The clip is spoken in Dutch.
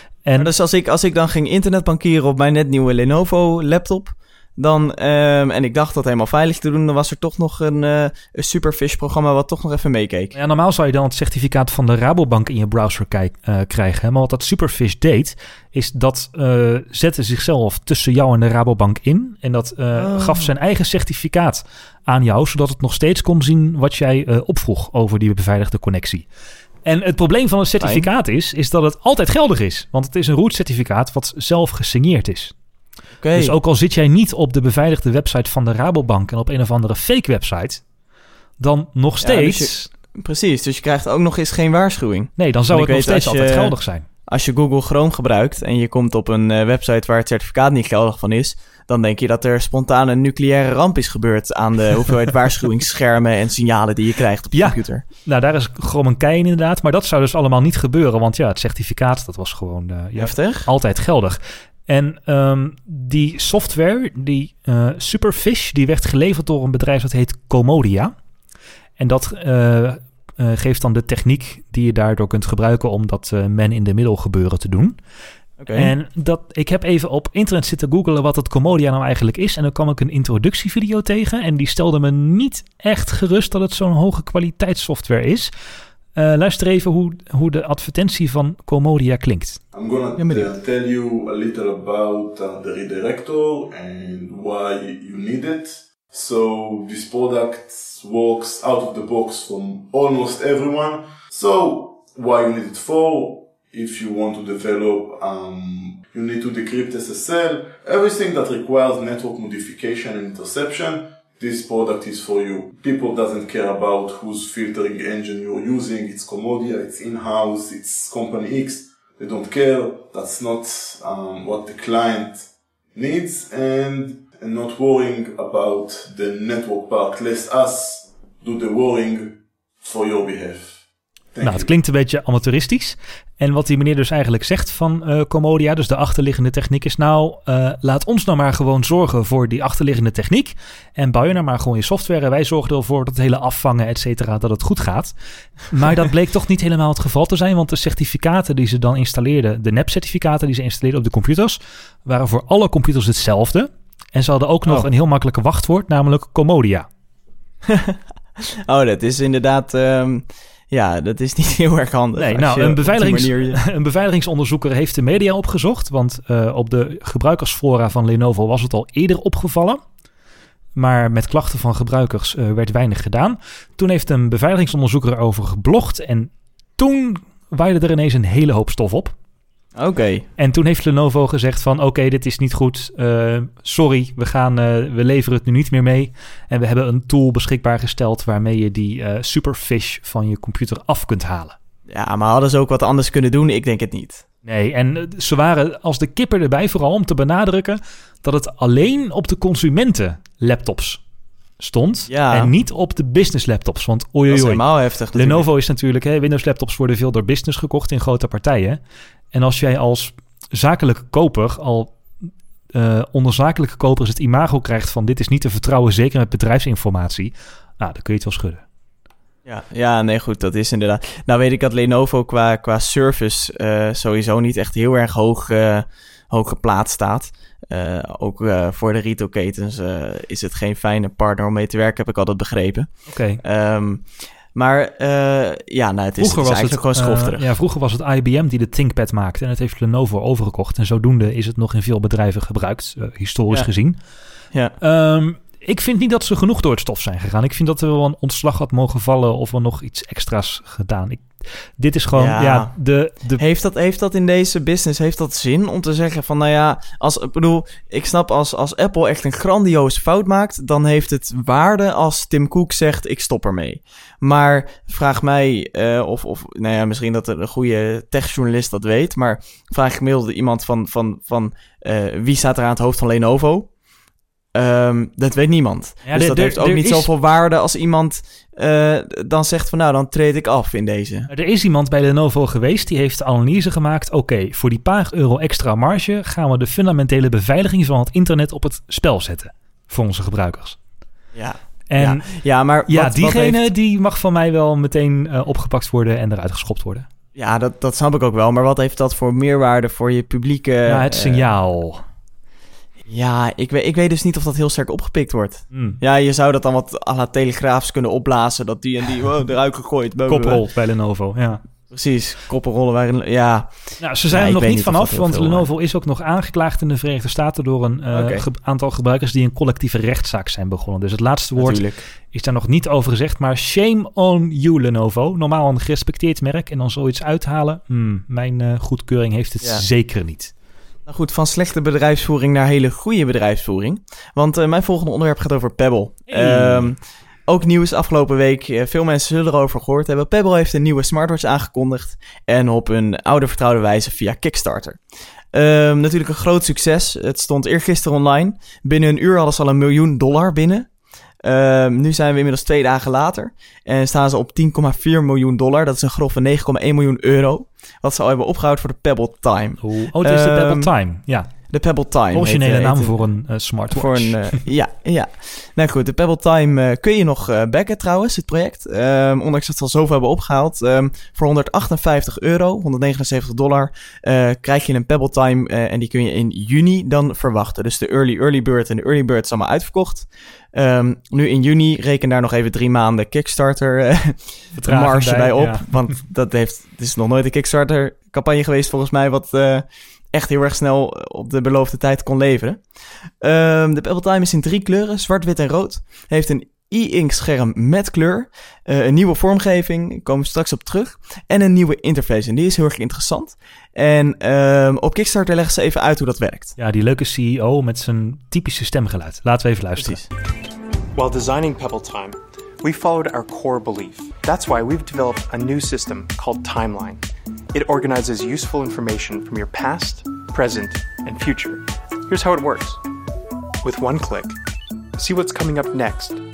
En Maar dus als ik, als ik dan ging internetbankieren op mijn net nieuwe Lenovo laptop... Dan, ehm, en ik dacht dat helemaal veilig te doen... dan was er toch nog een, eh, een Superfish-programma wat toch nog even meekeek. ja, normaal zou je dan het certificaat van de Rabobank in je browser kijk, eh, krijgen. hè. Maar wat dat Superfish deed, is dat eh, zette zichzelf tussen jou en de Rabobank in. En dat eh, Oh. gaf zijn eigen certificaat aan jou, zodat het nog steeds kon zien wat jij eh, opvroeg over die beveiligde connectie. En het probleem van een certificaat is, is dat het altijd geldig is. Want het is een root certificaat wat zelf gesigneerd is. Dus ook al zit jij niet op de beveiligde website van de Rabobank en op een of andere fake website, dan nog Ja, dus steeds Precies, dus je krijgt ook nog eens geen waarschuwing. Nee, dan zou het nog weet, steeds je- altijd geldig zijn. Als je Google Chrome gebruikt en je komt op een eh, website waar het certificaat niet geldig van is, dan denk je dat er spontaan een nucleaire ramp is gebeurd aan de hoeveelheid waarschuwingsschermen en signalen die je krijgt op je Ja. computer. Nou, daar is Chrome een kei in inderdaad. Maar dat zou dus allemaal niet gebeuren. Want ja, het certificaat, dat was gewoon ja, Heftig. altijd geldig. En ehm, die software, die eh, Superfish, die werd geleverd door een bedrijf dat heet Comodia. En dat eh, eh, geeft dan de techniek die je daardoor kunt gebruiken om dat eh, man in de middel gebeuren te doen. En dat, ik heb even op internet zitten googelen wat het Comodia nou eigenlijk is. En dan kwam ik een introductievideo tegen. En die stelde me niet echt gerust dat het zo'n hoge kwaliteitssoftware is. Eh, luister even hoe, hoe de advertentie van Comodia klinkt. I'm gonna Ja, uh, tell you a little about uh, the redirector and why you need it. So this product works out of the box from almost everyone. So why you need it for? If you want to develop, um, you need to decrypt SSL. Everything that requires network modification and interception. This product is for you. People doesn't care about whose filtering engine you're using. It's Comodia, it's in-house, it's company X. They don't care. That's not um, what the client needs, and, and not worrying about the network part. Let us do the worrying for your behalf. Nou, het klinkt een beetje amateuristisch. En wat die meneer dus eigenlijk zegt van eh Comodia, dus de achterliggende techniek, is nou, eh, laat ons nou maar gewoon zorgen voor die achterliggende techniek. En bouw je nou maar gewoon je software. En wij zorgen ervoor dat het hele afvangen, et cetera, dat het goed gaat. Maar dat bleek toch niet helemaal het geval te zijn, want de certificaten die ze dan installeerden, de NAP-certificaten die ze installeerden op de computers, waren voor alle computers hetzelfde. En ze hadden ook nog Oh. een heel makkelijke wachtwoord, namelijk Comodia. Oh, dat is inderdaad... ehm, ja, dat is niet heel erg handig. Nee, nou, een, beveiligings, manier- een beveiligingsonderzoeker heeft de media opgezocht. Want eh, op de gebruikersfora van Lenovo was het al eerder opgevallen. Maar met klachten van gebruikers eh, werd weinig gedaan. Toen heeft een beveiligingsonderzoeker erover geblogd. En toen waaide er ineens een hele hoop stof op. Oké. En toen heeft Lenovo gezegd van oké, dit is niet goed. Eh, sorry, we, gaan, eh, we leveren het nu niet meer mee. En we hebben een tool beschikbaar gesteld waarmee je die eh, superfish van je computer af kunt halen. Ja, maar hadden ze ook wat anders kunnen doen? Ik denk het niet. Nee, en ze waren als de kipper erbij, vooral om te benadrukken dat het alleen op de consumenten laptops stond Ja. en niet op de business laptops. Want oei, Dat is helemaal heftig natuurlijk. Lenovo is natuurlijk, hè, Windows laptops worden veel door business gekocht in grote partijen. En als jij als zakelijke koper al eh onder zakelijke kopers het imago krijgt van dit is niet te vertrouwen, zeker met bedrijfsinformatie, nou, dan kun je het wel schudden. Ja, ja, nee, goed, dat is inderdaad. Nou weet ik dat Lenovo qua, qua service eh, sowieso niet echt heel erg hoog, eh, hoog geplaatst staat. Ook voor de retailketens is het geen fijne partner om mee te werken, heb ik altijd begrepen. Oké. Ehm, maar eh, ja, nou, het is, het is eigenlijk gewoon eh, schofterig. ja, vroeger was het IBM die de ThinkPad maakte en het heeft Lenovo overgekocht. En zodoende is het nog in veel bedrijven gebruikt, eh, historisch Ja. gezien. Ja. Ehm, ik vind niet dat ze genoeg door het stof zijn gegaan. Ik vind dat er wel een ontslag had mogen vallen of er nog iets extra's gedaan. Ik, dit is gewoon, ja, Ja. de, de Heeft dat, heeft dat in deze business, heeft dat zin om te zeggen van, nou ja, als, ik bedoel, ik snap als, als Apple echt een grandioze fout maakt, dan heeft het waarde als Tim Cook zegt, ik stop ermee. Maar vraag mij, eh, of, of, nou ja, misschien dat een goede techjournalist dat weet, maar vraag gemiddeld iemand van, van, van eh, wie staat er aan het hoofd van Lenovo? Ehm, dat weet niemand. Ja, dus dat heeft ook niet is- zoveel waarde als iemand eh, dan zegt van, nou, dan treed ik af in deze. Er is iemand bij Lenovo geweest die heeft de analyse gemaakt. Oké, voor die paar euro extra marge gaan we de fundamentele beveiliging van het internet op het spel zetten. Voor onze gebruikers. Ja, En ja, ja maar ja, wat- wat diegene heeft- die mag van mij wel meteen eh, opgepakt worden en eruit geschopt worden. Ja, dat, dat snap ik ook wel. Maar wat heeft dat voor meerwaarde voor je publieke... ja, het eh, signaal. Ja, ik weet, ik weet dus niet of dat heel sterk opgepikt wordt. Hmm. Ja, je zou dat dan wat à la telegraafs kunnen opblazen. Dat die en die oh, eruit gegooid. Koprolt bij Lenovo, ja. Precies, koppenrollen waarin... Ja, Nou, ze zijn Ja, er nog niet vanaf, want veel, Lenovo is ook nog aangeklaagd in de Verenigde Staten door een eh, ge- aantal gebruikers die een collectieve rechtszaak zijn begonnen. Dus het laatste woord natuurlijk. is daar nog niet over gezegd, maar shame on you Lenovo. Normaal een gerespecteerd merk en dan zoiets uithalen, hmm, mijn eh, goedkeuring heeft het Ja. zeker niet. Nou goed, van slechte bedrijfsvoering naar hele goede bedrijfsvoering. Want eh, mijn volgende onderwerp gaat over Pebble. Hey. Ehm, ook nieuws afgelopen week. Eh, veel mensen zullen erover gehoord hebben. Pebble heeft een nieuwe smartwatch aangekondigd. En op een oude vertrouwde wijze via Kickstarter. Ehm, natuurlijk een groot succes. Het stond eergisteren online. Binnen een uur hadden ze al een miljoen dollar binnen. Ehm, nu zijn we inmiddels twee dagen later. En staan ze op 10,4 miljoen dollar. Dat is een grove 9,1 miljoen euro. Wat ze al hebben opgehouden voor de Pebble Time. Oh, het is de Pebble Ehm, Time. Ja, De Pebble Time. originele eh, naam heet- voor een eh, smartwatch. voor een, eh, ja, ja. Nou goed, de Pebble Time kun je nog backen trouwens, het project. Ehm, ondanks dat ze al zoveel hebben opgehaald. Ehm, voor 158 euro, 179 dollar, krijg je een Pebble Time. en die kun je in juni dan verwachten. Dus de Early Early Bird en de Early Bird is allemaal uitverkocht. Ehm, nu in juni, reken daar nog even drie maanden Kickstarter marge bij, op. ja. Want dat heeft, het is nog nooit een Kickstarter campagne geweest volgens mij, wat echt heel erg snel op de beloofde tijd kon leveren. Ehm, de Pebble Time is in drie kleuren, zwart, wit en rood. Heeft een e-ink scherm met kleur, eh, een nieuwe vormgeving, daar komen we straks op terug, en een nieuwe interface. En die is heel erg interessant. En ehm, op Kickstarter leggen ze even uit hoe dat werkt. Ja, die leuke CEO met zijn typische stemgeluid. Laten we even luisteren. Precies. While designing Pebble Time, we followed our core belief. That's why we've developed a new system called Timeline. It organizes useful information from your past, present, and future. Here's how it works with one click, see what's coming up next,